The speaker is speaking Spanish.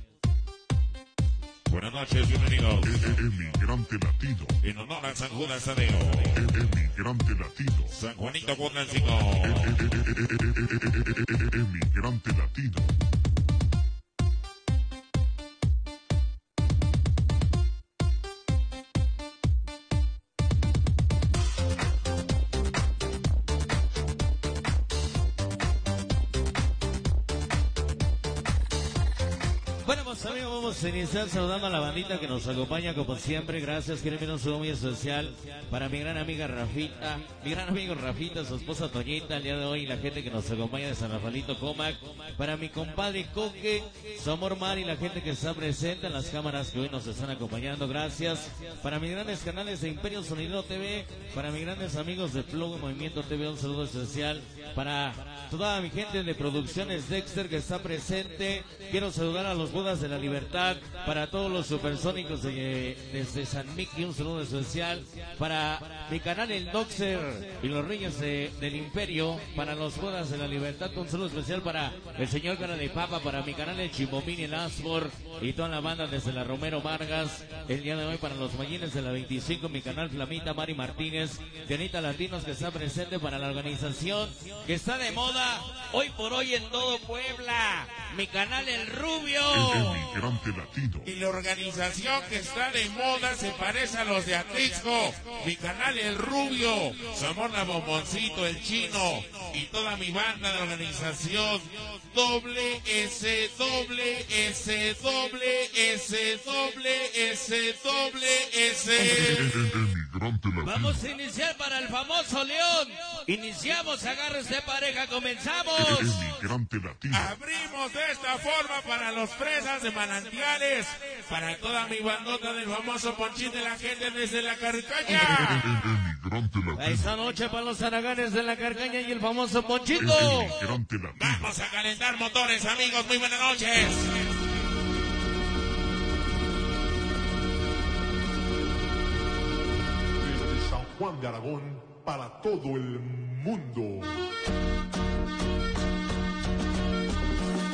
Buenas noches, bienvenidos. Emigrante Latino. En honor a San Judas Tadeo. Emigrante Latino. San Juanito Cuernalcingo. Emigrante Latino. Vamos a iniciar saludando a la bandita que nos acompaña como siempre. Gracias, enviar un saludo muy especial para mi gran amiga Rafita, mi gran amigo Rafita, su esposa Toñita, el día de hoy, y la gente que nos acompaña de San Rafaelito Comac. Para mi compadre Coque, su amor Mar y la gente que está presente en las cámaras que hoy nos están acompañando. Gracias. Para mis grandes canales de Imperio Sonido TV, para mis grandes amigos de Flow y Movimiento TV, un saludo especial. Para toda mi gente de Producciones Dexter que está presente, quiero saludar a los Bodas de la Libertad, para todos los supersónicos de, desde San Miki, un saludo especial. Para mi canal El Doxer y los Reyes de- del Imperio, para los Bodas de la Libertad, un saludo especial para el señor Cara de Papa, para mi canal El Chimbomín y el Asfor y toda la banda desde la Romero Vargas. El día de hoy para los Mayines de la 25, mi canal Flamita, Mari Martínez, Dianita Latinos que está presente para la organización que está de moda hoy por hoy en todo Puebla. Mi canal El Rubio. Latino. Y la organización que está de moda se parece a los de Atlixco. Mi canal El Rubio, la Bomboncito, El Chino y toda mi banda de organización. Doble S, doble S, doble S, doble S, doble S. Vamos a iniciar para el famoso León. Iniciamos, agarres de pareja, comenzamos. Emigrante Latino. Abrimos de esta forma para los presas de para toda mi bandota del famoso Ponchín de la gente desde la carcaña. Esta noche para los zaraganes de la carcaña y el famoso Ponchito. Vamos a calentar motores, amigos. Muy buenas noches. desde San Juan de Aragón para todo el mundo.